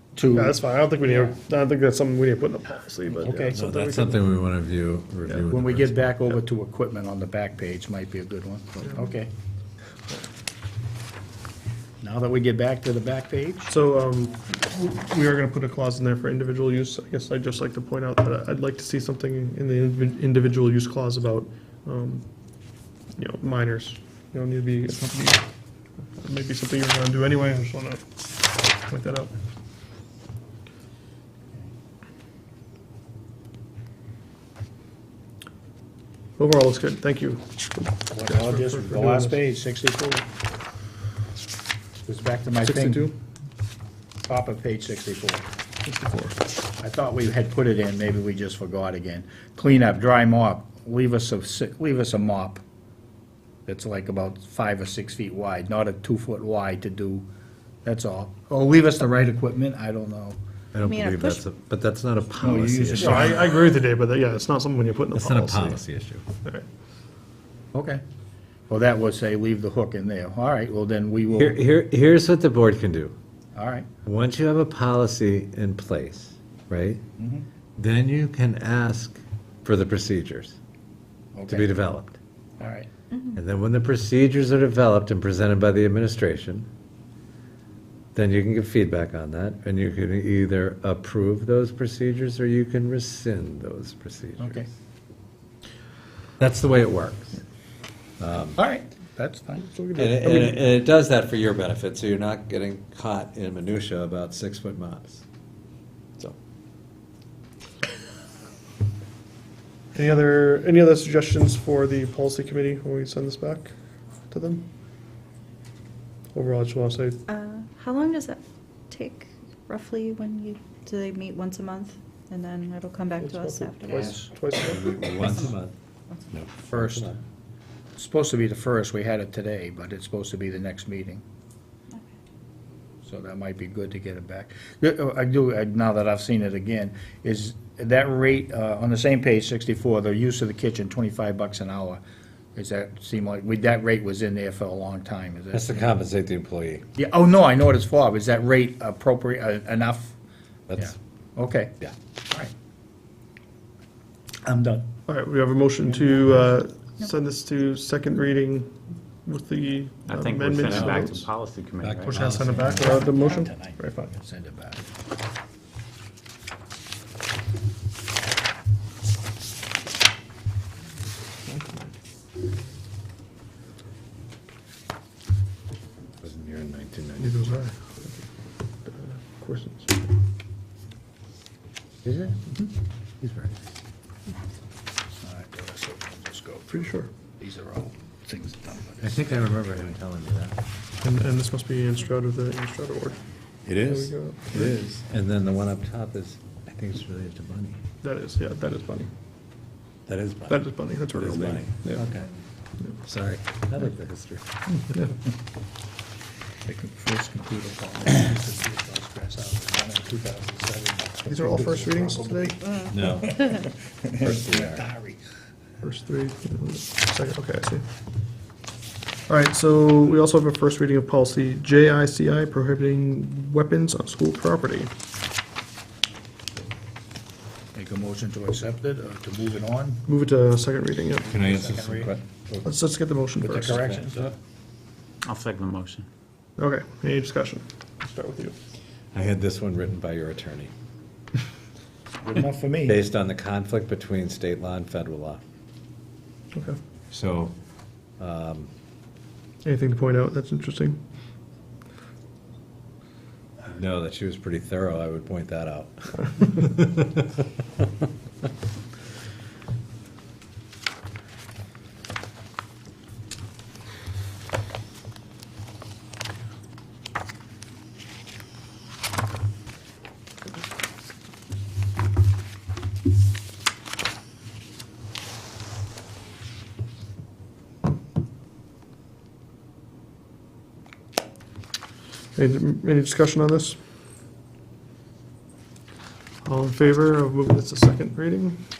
to. Yeah, that's fine. I don't think we need, I don't think that's something we need to put in the policy, but. yeah, Okay. it's No, So something we that's can- something we want to view, review. with When we the get back over to equipment on the back page, might be a good one, but, okay. Now that we get back to the back page, So, um, we are gonna put a clause in there for individual use. I guess I'd just like to point out that I'd like to see something in the indivi- individual use clause about, um, you know, minors. You don't need to be, it's not to be- maybe something you're gonna do anyway. I just wanna point that out. Overall, looks good. Thank you. what I'll just- the last page, sixty-four. Goes back to my thing. 62? Top of page sixty-four. Sixty-four. I thought we had put it in, maybe we just forgot again. Clean up, dry mop, leave us a, si- leave us a mop that's like about five or six feet wide, not a two-foot wide to do, that's all. Or leave us the right equipment, I don't know. I don't mean, a believe push- that's, a- but that's not a No, you policy use it. issue. No, I, I agree with you, Dave, but that- yeah, it's not something when you put in the That's policy. not a policy issue. All right. Okay. Well, that would say leave the hook in there. All right, well, then we Here, will, here, here's what the board can do. all right. Once you have a policy in place, right? Mm-hmm. Then you can ask for the procedures to be Okay, developed. all right. And then when the procedures are developed and presented by the administration, then you can give feedback on that, and you can either approve those procedures or you can rescind those procedures. Okay. That's the way it works. All right, that's fine. And it, and it- and it does that for your benefit, so you're not getting caught in minutia about six-foot mops. So, Any other, any other suggestions for the policy committee when we send this back to them? Overall, I just want to say, Uh, how long does that take roughly when you, do they meet once a month? And then it'll come back It's to us roughly after? twice, twice a month. once a month. No, First, It's supposed to be the first, we had it today, but it's supposed to be the next meeting. So that might be good to get it back. Yeah, oh, I do, uh, now that I've seen it again, is that rate, uh, on the same page, 64, the use of the kitchen, 25 bucks an hour. Does that seem like, we- that rate was in there for a long time, is that? That's to compensate the employee. Yeah, oh, no, I know what it's for, but is that rate appropriate, uh, enough? That's, Yeah, Okay, yeah. all right. I'm done. All right, we have a motion to uh, send this to second reading with the I think we're amendments. sending it back to policy committee, Back right? We're gonna send it back without the motion? Tonight. Right, fine. Send it back. Wasn't here in 1990. Neither was I. Uh, Questions? Is it? He's right. All right, well, that's it, we'll just go. Pretty sure. These are all things done by I this. think I remember him telling me that. And, and this must be in Stroud of the, in Stroud Award. It is. There we go. It is. And then the one up top is, I think it's related to money. That is, yeah, that is Bunny. That is money. That is Bunny, that's her It real is name. Bunny. Yeah. Okay. Sorry. I like the history. The com- first computer problem was the Seahawks press out, and then in 2007. These are all first readings today? No. First we are. Diary. First three, second, okay, I see. All right, so we also have a first reading of policy JICI prohibiting weapons on school property. Make a motion to accept it, or to move it on Move it to second reading, yeah. Can I answer Second some read. questions? Let's, let's get the motion with the first. corrections, huh? I'll second the motion. Okay, any discussion? Start with you. I had this one written by your attorney, Good enough for me. based on the conflict between state law and federal law. Okay. So Anything to point out that's interesting? No, that she was pretty thorough, I would point that out. Any, any discussion on this? All in favor of moving this to second reading?